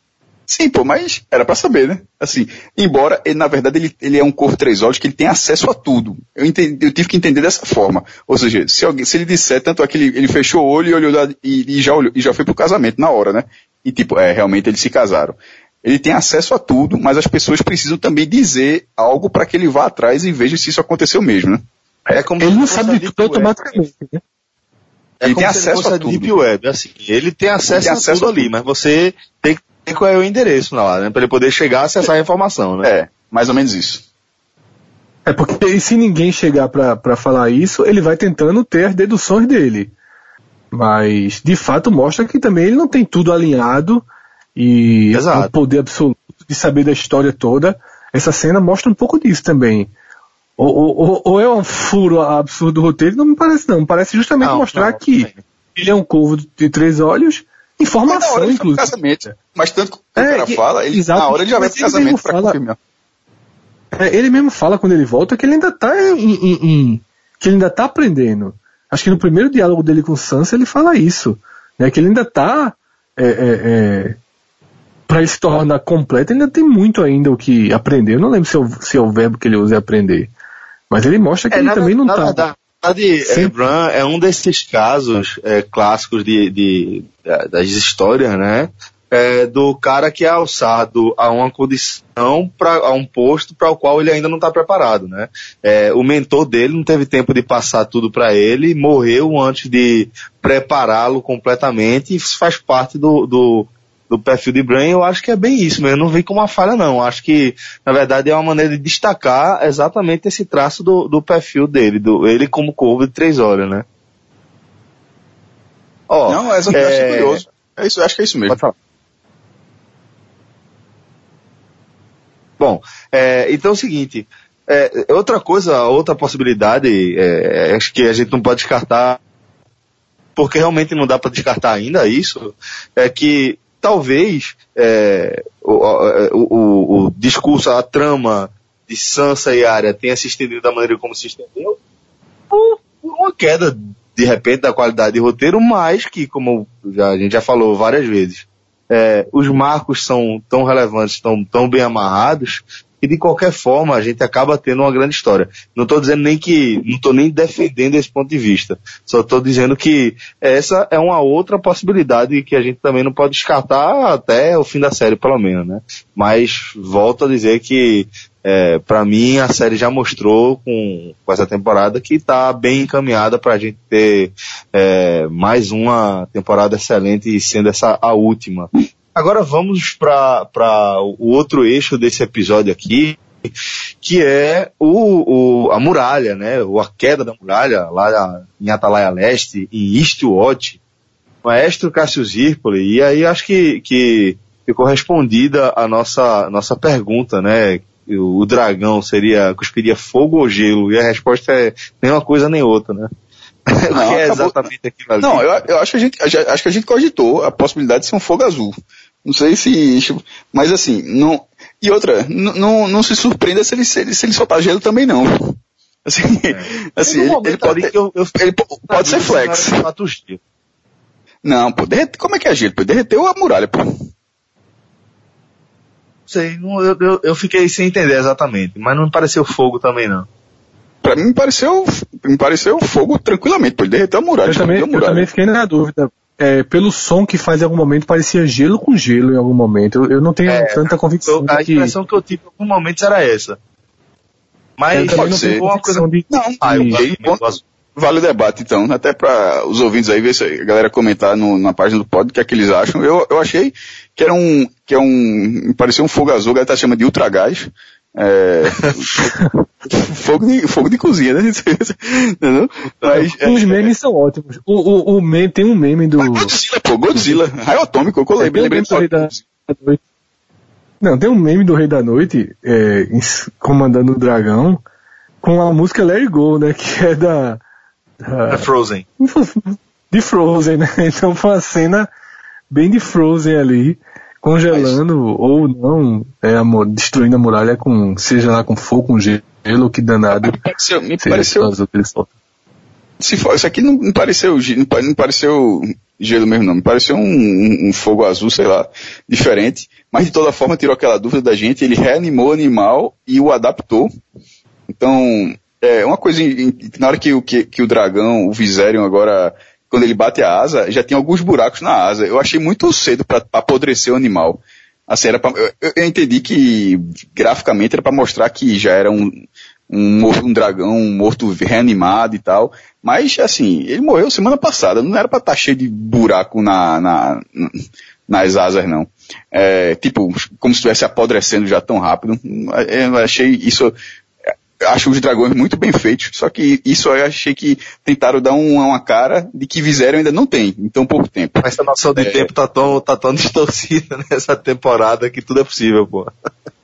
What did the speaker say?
Sim, pô, mas era para saber, né? Assim, embora ele, na verdade, ele, ele é um corpo três olhos que ele tem acesso a tudo. Eu, entendi, eu tive que entender dessa forma. Ou seja, se, alguém, se ele disser tanto é que ele, ele fechou o olho e olhou e, e, já olhou, e já foi pro casamento na hora, né? E tipo, é, realmente eles se casaram. Ele tem acesso a tudo, mas as pessoas precisam também dizer algo para que ele vá atrás e veja se isso aconteceu mesmo, né? É como ele não sabe de tudo automaticamente, né? É ele tem acesso a tudo. Deep Web, assim, ele tem acesso, ele tem acesso a tudo ali, mas você tem que qual é o endereço lá, né? Pra ele poder chegar a acessar a informação, né? É, mais ou menos isso. É porque se ninguém chegar para falar isso, ele vai tentando ter as deduções dele. Mas, de fato, mostra que também ele não tem tudo alinhado e Exato. o poder absoluto de saber da história toda. Essa cena mostra um pouco disso também. Ou, ou, ou é um furo absurdo do roteiro? Não me parece não. Parece justamente não, mostrar não, que ele é um corvo de três olhos Informação, hora inclusive. Casamento. Mas tanto que o é, cara fala, ele, exato, na hora ele já vai pro casamento pra fala, confirmar. É, ele mesmo fala quando ele volta que ele ainda tá em, em, em, que ele ainda tá aprendendo. Acho que no primeiro diálogo dele com Sansa ele fala isso. Né, que ele ainda tá é, é, é para ele se tornar completo, ainda tem muito ainda o que aprender. Eu não lembro se é o, se é o verbo que ele usa é aprender. Mas ele mostra que é, ele também não tá. Verdade, Bran é um desses casos é, clássicos de, de, das histórias, né? É, do cara que é alçado a uma condição, pra, a um posto para o qual ele ainda não está preparado, né? É, o mentor dele não teve tempo de passar tudo para ele, morreu antes de prepará-lo completamente, e isso faz parte do, do, do perfil de Brain, eu acho que é bem isso mesmo. Eu não vi como uma falha, não. Acho que, na verdade, é uma maneira de destacar exatamente esse traço do, do perfil dele, do, ele como corvo de três horas, né? Ó, não, essa é... é curioso. É isso, acho que é isso mesmo. Pode falar. Bom, é, então é o seguinte, é, outra coisa, outra possibilidade, é, acho que a gente não pode descartar, porque realmente não dá para descartar ainda isso, é que talvez é, o, o, o, discurso, a trama de Sansa e Arya tenha se estendido da maneira como se estendeu, por, por uma queda, de repente, da qualidade de roteiro, mas que, como já, a gente já falou várias vezes, é, os marcos são tão relevantes, tão, tão bem amarrados, e de qualquer forma a gente acaba tendo uma grande história. Não estou dizendo nem que, não estou nem defendendo esse ponto de vista. Só estou dizendo que essa é uma outra possibilidade que a gente também não pode descartar até o fim da série, pelo menos, né? Mas volto a dizer que é, para mim a série já mostrou com, com essa temporada que está bem encaminhada para a gente ter é, mais uma temporada excelente sendo essa a última. Agora vamos para o outro eixo desse episódio aqui, que é o, o, a muralha, né? Ou a queda da muralha lá em Atalaia Leste, em Eastwatch. Maestro Cássio Zirpoli. E aí acho que, que ficou respondida a nossa, nossa pergunta, né? O, dragão seria, cuspiria fogo ou gelo? E a resposta é nem uma coisa nem outra, né? Não, que é exatamente aquilo ali. Não, eu, eu acho, que a gente, acho que a gente cogitou a possibilidade de ser um fogo azul. Não sei se. Mas assim, não. E outra, não, não se surpreenda se ele, se ele, se ele soltar gelo também não. Assim, é. assim ele, ele, pode, ter, eu, eu, ele pode ser flex. Não, pô, derrete, como é que é gelo? Pô? Derreteu a muralha, pô. Sei, não, eu, eu, eu, fiquei sem entender exatamente, mas não me pareceu fogo também não. Pra mim me pareceu, me pareceu fogo tranquilamente, pô, ele derreteu a muralha. Eu também, muralha. eu também fiquei na dúvida, é, pelo som que faz em algum momento, parecia gelo com gelo em algum momento. Eu, eu não tenho é, tanta convicção. a que... impressão que eu tive em algum momento era essa. Mas pode ser. Uma coisa... de... Não, ah, eu, vale o debate então, até para os ouvintes aí ver se a galera comentar no, na página do pod o que é que eles acham. Eu, eu achei que era um, que é um, me parecia um fogo azul, a galera tá chamando de ultragás. É, fogo, de, fogo de cozinha, né? Entendeu? Mas, Os é, memes são ótimos. O, o, o meme, tem um meme do. Godzilla, pô, Godzilla. Raio atômico, eu lembrei, lembrei do da... Não, tem um meme do Rei da Noite, é, comandando o dragão, com a música Let It Go, né? Que é da. da Frozen. De Frozen, né? Então foi uma cena bem de Frozen ali congelando Mas... ou não, é, a, destruindo a muralha com, seja lá com fogo, com gelo, que danado. Me pareceu, me pareceu se for, isso aqui não, não pareceu, não pareceu gelo mesmo não, me pareceu um, um, um, fogo azul, sei lá, diferente, mas de toda forma tirou aquela dúvida da gente, ele reanimou o animal e o adaptou. Então, é uma coisa, na hora que, que, que o dragão, o Viserion agora quando ele bate a asa, já tem alguns buracos na asa. Eu achei muito cedo para apodrecer o animal. Assim, era pra, eu, eu, entendi que graficamente era para mostrar que já era um, um, um dragão um morto reanimado e tal. Mas, assim, ele morreu semana passada. Não era para estar tá cheio de buraco na, na, nas asas, não. É, tipo, como se estivesse apodrecendo já tão rápido. Eu achei isso acho os dragões muito bem feitos, só que isso eu achei que tentaram dar uma, uma cara de que Viserion ainda não tem, em tão pouco tempo. Essa noção de é... tempo tá tão, tá tão distorcida nessa temporada que tudo é possível, pô.